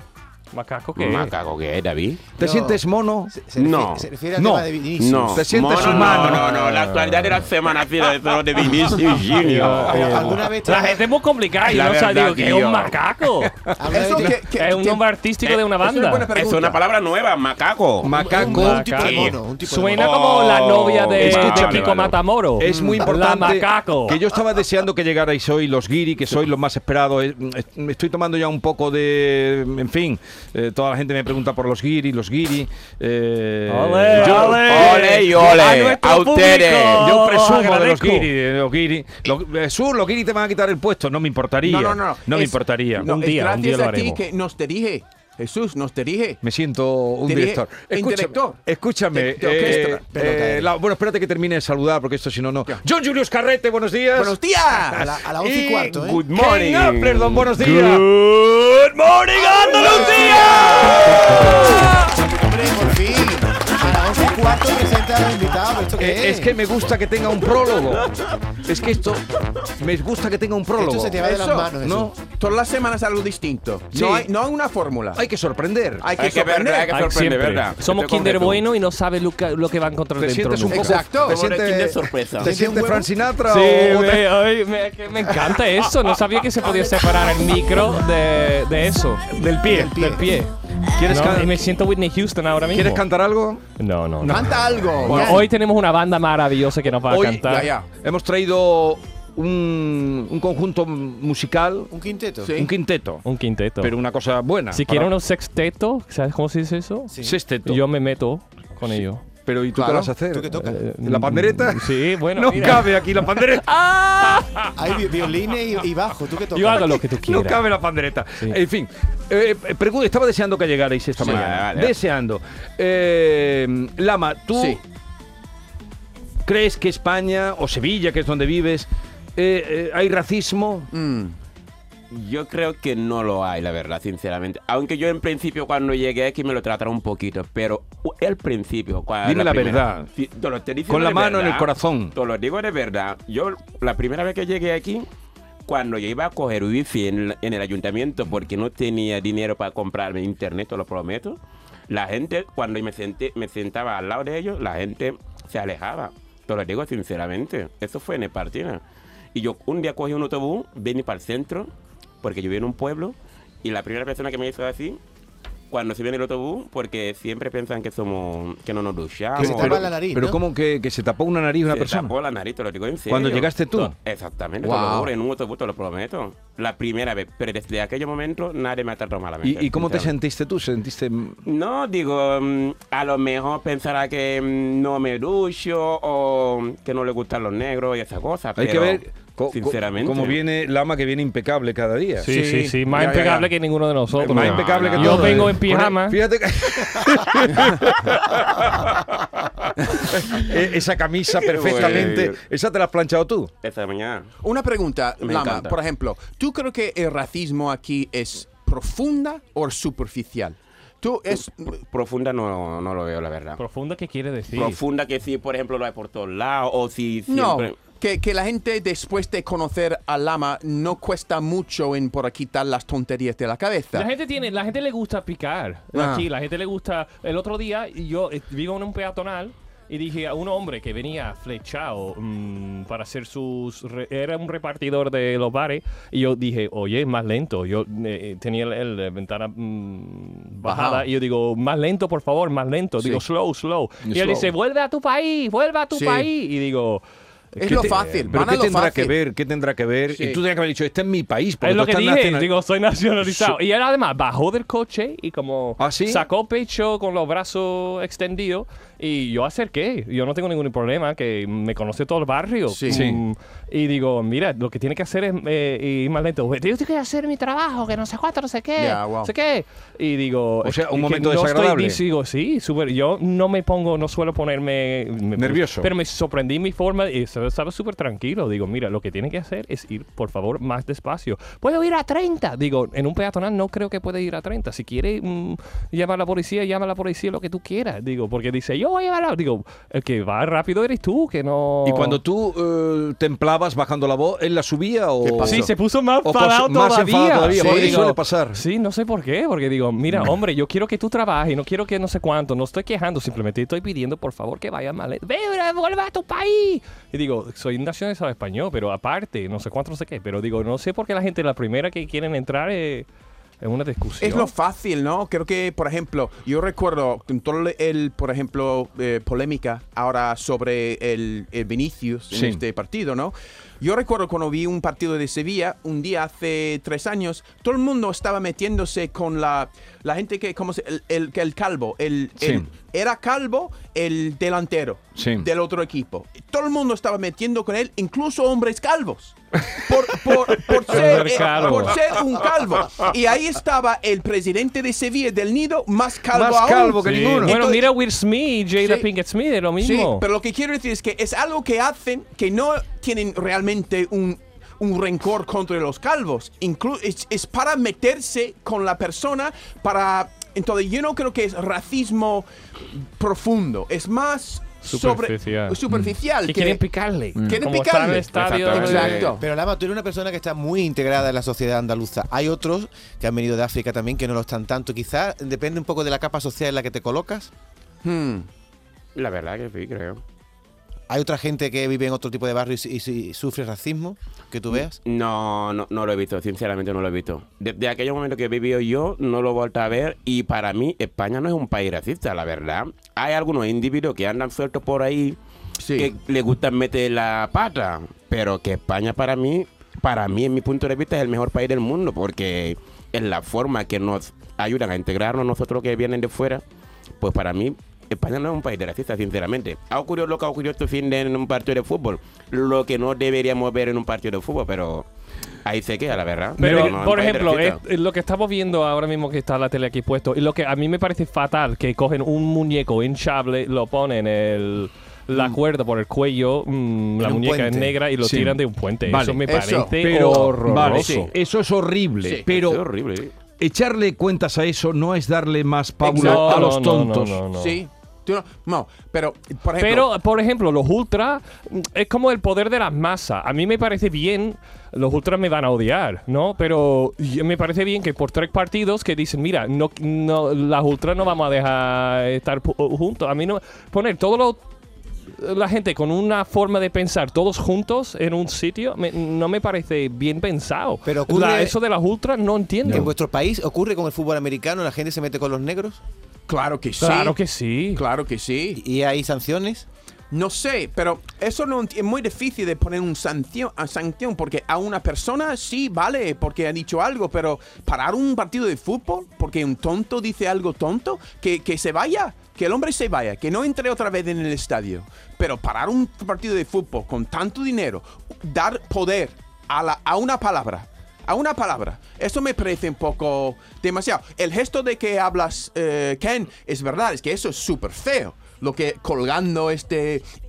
Macaco que Macaco, ¿qué es, David? ¿Te No. sientes mono? Se, se refi- No. Se refiere al No. tema de Vinicius. No. ¿Te sientes Mono, humano? No, no, no. La actualidad de la semana ha sido de todo de Vinicius Junior. Pero alguna vez... Eh, La gente es muy complicada. Yo La no sé, verdad, digo que es un tío. macaco. alguna vez Eso te- que- que- es un que- nombre artístico de una es una banda. buena Es pregunta. una palabra nueva, macaco. Macaco. Un tipo de Macaco. mono, un tipo de Suena mono. como la Oh, novia de, escúchame, de vale, Kiko vale. Matamoro. Es muy La importante macaco. que yo estaba deseando que llegarais hoy los guiri, que sois los más esperados. Eh, mm, Me estoy tomando ya un poco de... En fin, eh, toda la gente me pregunta por los guiri, los guiri. eh, Ole, yo, ole. ole y ole, A nuestro a ustedes. público. yo presumo de los Agradezco. guiri, de los guiri. Los, Jesús, los guiri te van a quitar el puesto. No me importaría. No, no, no. me Es- importaría. no, Un es día, un gracias día lo a ti haremos. que nos dirige. Jesús, nos dirige. Me siento un Te dije, director. un Escúchame, director. escúchame De- de orquesta. eh, Pero pelado. Bueno, espérate que termine de saludar, porque esto si no, no. John Julius Carrete, buenos días. Buenos A días. la, a la 11 y cuarto, ¿eh? Good morning. Ken Apler, don buenos días. Good morning, Andalucía. Hombre, por fin. A la 11 y cuarto presenta a los invitados. ¿Esto qué Eh, es? es que me gusta que tenga un prólogo. Es que esto me gusta que tenga un prólogo. Esto se te va de las Eso, manos. Jesús. no, todas las semanas algo distinto. Sí. No, hay, no hay una fórmula. Hay que sorprender. Hay que ver, sorprender. hay que Ay, sorprende, siempre. ¿verdad? Somos Estoy Kinder con Jesús. Bueno y no sabe lo que, lo que va a encontrar te dentro. sientes un nunca. poco. Exacto. Te Como una sientes, Kinder sorpresa. ¿Te ¿Siente sientes un Frank Sinatra Sí, o, o te- me, ay, me- que me encanta eso. No sabía que se podía separar el micro de, de eso, del pie, del pie. ¿Quieres No, can- y me siento Whitney Houston ahora mismo. ¿Quieres cantar algo? No, no. no. Canta algo. Bueno, Jan. hoy tenemos una banda maravillosa que nos va Hoy a cantar. ya, ya. hemos traído un, un conjunto musical, Un quinteto. Sí. un quinteto, Un quinteto. pero una cosa buena. si para- quieren unos sexteto, ¿sabes cómo se dice eso? Sí. Sexteto. Yo me meto con ello. Pero ¿y tú Claro. qué vas a hacer? ¿Tú qué tocas? Eh, ¿La pandereta? Sí, bueno. no mira. cabe aquí la pandereta. Hay vi- violines y, y bajo. ¿Tú qué tocas? Yo hago lo que tú No quieras. cabe la pandereta. En fin, eh, eh, pregun- estaba deseando que llegarais esta Sí, mañana. vale, vale. Deseando. Eh, Lama, tú Sí. crees que España o Sevilla, que es donde vives, eh, eh, hay racismo? Mm. Yo creo que no lo hay, la verdad, sinceramente. Aunque yo en principio cuando llegué aquí me lo trataron un poquito, pero el principio... Cuando, Dime la primera- verdad. Sí, te lo- te digo Con la de mano en verdad, el corazón. Te lo digo de verdad. Yo la primera vez que llegué aquí, cuando yo iba a coger wifi en el, en el ayuntamiento porque no tenía dinero para comprarme internet, te lo prometo, la gente, cuando me, senté, me sentaba al lado de ellos, la gente se alejaba. Te lo digo sinceramente. Eso fue en el partido. Y yo un día cogí un autobús, vine para el centro, porque yo vivo en un pueblo, y la primera persona que me hizo así, cuando se viene el autobús, porque siempre piensan que somos, que no nos duchamos. Que se tapa la nariz. Pero ¿no? ¿cómo que, que se tapó una nariz una Se persona? tapó la nariz, te lo digo en serio. Cuando llegaste tú. Exactamente, te Wow. lo juro, en un autobús, te lo prometo. La primera vez, pero desde aquel momento nadie me ha tratado malamente. ¿Y, y cómo te sinceramente. sentiste tú? ¿Sentiste No, digo, mm, a lo mejor pensará que mm, no me ducho o mm, que no le gustan los negros y esas cosas. Hay que pero, ver co- co- sinceramente. cómo viene Lama que viene impecable cada día. Sí, sí, sí, Más Ya, ya, impecable ya. que ninguno de nosotros. Más No, impecable que no. Yo todo, vengo ¿eh? en pijama. Con- Fíjate que. E- esa camisa perfectamente. Bueno. Esa te la has planchado tú. Esta mañana. Una pregunta, Me Lama, encanta. por ejemplo, ¿tú crees que el racismo aquí es profunda o superficial? Tú es Profunda no, no lo veo, la verdad. Profunda, ¿qué quiere decir? Profunda que sí, por ejemplo, lo hay por todos lados o si no siempre... que, que la gente después de conocer a Lama no cuesta mucho en por quitar las tonterías de la cabeza. La gente tiene, la gente le gusta picar. Ah. Aquí, la gente le gusta. El otro día yo eh, vivo en un peatonal y dije a un hombre que venía flechado mm, para hacer sus re- era un repartidor de los bares y yo dije, "Oye, es más lento." Yo eh, eh, tenía el, el, eh, ventana mm, bajada Bajado. y yo digo, "Más lento, por favor, más lento." Digo, "Slow, slow." Y, él slow. dice, "Vuelve a tu país, vuelve a tu Sí. país." Y digo, es "¿Qué lo te- fácil, Pero van a ¿qué lo tendrá fácil. que ver? ¿Qué tendrá que ver? Sí. Y tú tenías que haber dicho, este es mi país. porque Es lo tú que estás dije, nacional- digo, soy nacionalizado. Y él además bajó del coche y como ¿Ah, sí? sacó pecho con los brazos extendidos y yo acerqué. Yo no tengo ningún problema, que me conoce todo el barrio. Sí. Sí. Mm, Y digo, mira, lo que tiene que hacer es eh, ir más lento. Yo tengo que hacer mi trabajo, que no sé cuánto, no sé qué, Ya, wow. no sé qué. Y digo... O sea, un "Es que momento no estoy desagradable". dis- digo, sí, súper. Yo no me pongo, no suelo ponerme... me- Nervioso. Pero me sorprendí mi forma y estaba estaba súper tranquilo. Digo, mira, lo que tiene que hacer es ir, por favor, más despacio. ¿Puedo ir a 30? Digo, en un peatonal no creo que puede ir a 30. Si quiere mm, llama a la policía, llama a la policía lo que tú quieras. Digo, porque dice, yo voy a llevarla. Digo, el que va rápido eres tú, que no... Y cuando tú eh, templabas bajando la voz, ¿él la subía o.? ¿Qué pasó? Sí, se puso más O pos- enfadado más todavía. enfadado todavía, Sí, porque digo, suele pasar. Sí, no sé por qué, porque digo, mira, Mm. hombre, yo quiero que tú trabajes, no quiero que no sé cuánto, no estoy quejando, simplemente estoy pidiendo, por favor, que vayas mal. Ve, vuelve a tu país. Y digo, soy nacionalizado español, pero aparte, no sé cuánto, no sé qué, pero digo, no sé por qué la gente, la primera que quieren entrar es, es una discusión. Es lo fácil, ¿no? Creo que, por ejemplo, yo recuerdo con todo el, por ejemplo, eh, polémica ahora sobre el, el Vinicius Sí. en este partido, ¿no? Yo recuerdo cuando vi un partido de Sevilla un día hace tres años, todo el mundo estaba metiéndose con la, la gente que, ¿cómo se El, el, que el calvo, el, Sí. el- era calvo el delantero Sí. del otro equipo. Todo el mundo estaba metiendo con él, incluso hombres calvos. Por, por- por ser, Hombre eh, calvo. por ser un calvo. Y ahí estaba el presidente de Sevilla del Nido, más calvo Más aún. calvo que Sí. ninguno. Bueno, Entonces- mira Will Smith y Jada Sí. Pinkett Smith, es lo Sí, mismo. pero lo que quiero decir es que es algo que hacen que no tienen realmente un, un rencor contra los calvos. Inclu- es, es para meterse con la persona, para... Entonces yo no creo que es racismo profundo, es más sobre- Superficial. Mm. superficial que que- quieren picarle. Quieren Como están en el picarle. estadio. Exactamente. Exacto. Pero Lama, tú eres una persona que está muy integrada en la sociedad andaluza. Hay otros que han venido de África también que no lo están tanto. Quizás depende un poco de la capa social en la que te colocas. Hmm. La verdad que sí, creo. Hay otra gente que vive en otro tipo de barrio y, si- y si sufre racismo que Mm. tú veas. No, no, no lo he visto, sinceramente no lo he visto. Desde aquel momento que he vivido yo, no lo he vuelto a ver. Y para mí, España no es un país racista, la verdad. Hay algunos individuos que andan sueltos por ahí que le gustan meter la pata. Pero que España, para mí, para mí, en mi punto de vista, es el mejor país del mundo. Porque es la forma que nos ayudan a integrarnos nosotros que vienen de fuera. Pues para mí, España no es un país de racistas, sinceramente. Ha ocurrido lo que ha ocurrido este fin de en un partido de fútbol. Lo que no deberíamos ver en un partido de fútbol, pero ahí se queda, la verdad. Pero, no, no es un por país de ejemplo, eh, racistas. es- es lo que estamos viendo ahora mismo que está la tele aquí puesto, y lo que a mí me parece fatal, que cogen un muñeco hinchable, lo ponen el... Mm. La cuerda por el cuello, mm, la un muñeca es puente. negra y lo Sí. tiran de un puente. Vale, eso me eso, parece Pero, horroroso. vale, eso es horrible. Sí. pero Es horrible. eh. echarle cuentas a eso no es darle más pábula No, a los no, no, tontos. no, no, no. Sí. Tú no, no, pero por ejemplo... Pero, por ejemplo, los ultras mm, es como el poder de las masas. A mí me parece bien, los ultras me van a odiar, ¿no? Pero y- me parece bien que por tres partidos que dicen, mira, no, no las ultras no vamos a dejar estar pu- uh, juntos. A mí no. Poner todos los. La gente con una forma de pensar todos juntos en un sitio me- no me parece bien pensado. Pero ocurre- La- eso de las ultras no entiendo. ¿En vuestro país ocurre con el fútbol americano? ¿La gente se mete con los negros? claro que sí. Claro que sí. Claro que sí. ¿Y hay sanciones? No sé, pero eso no enti- es muy difícil de poner un sanción, a sanción, porque a una persona sí vale, porque ha dicho algo, pero parar un partido de fútbol porque un tonto dice algo tonto, que, que se vaya, que el hombre se vaya, que no entre otra vez en el estadio. Pero parar un partido de fútbol con tanto dinero, dar poder a, la- a una palabra. A una palabra. Eso me parece un poco demasiado. El gesto de que hablas, eh, Ken, es verdad, es que eso es súper feo. Lo que colgando este.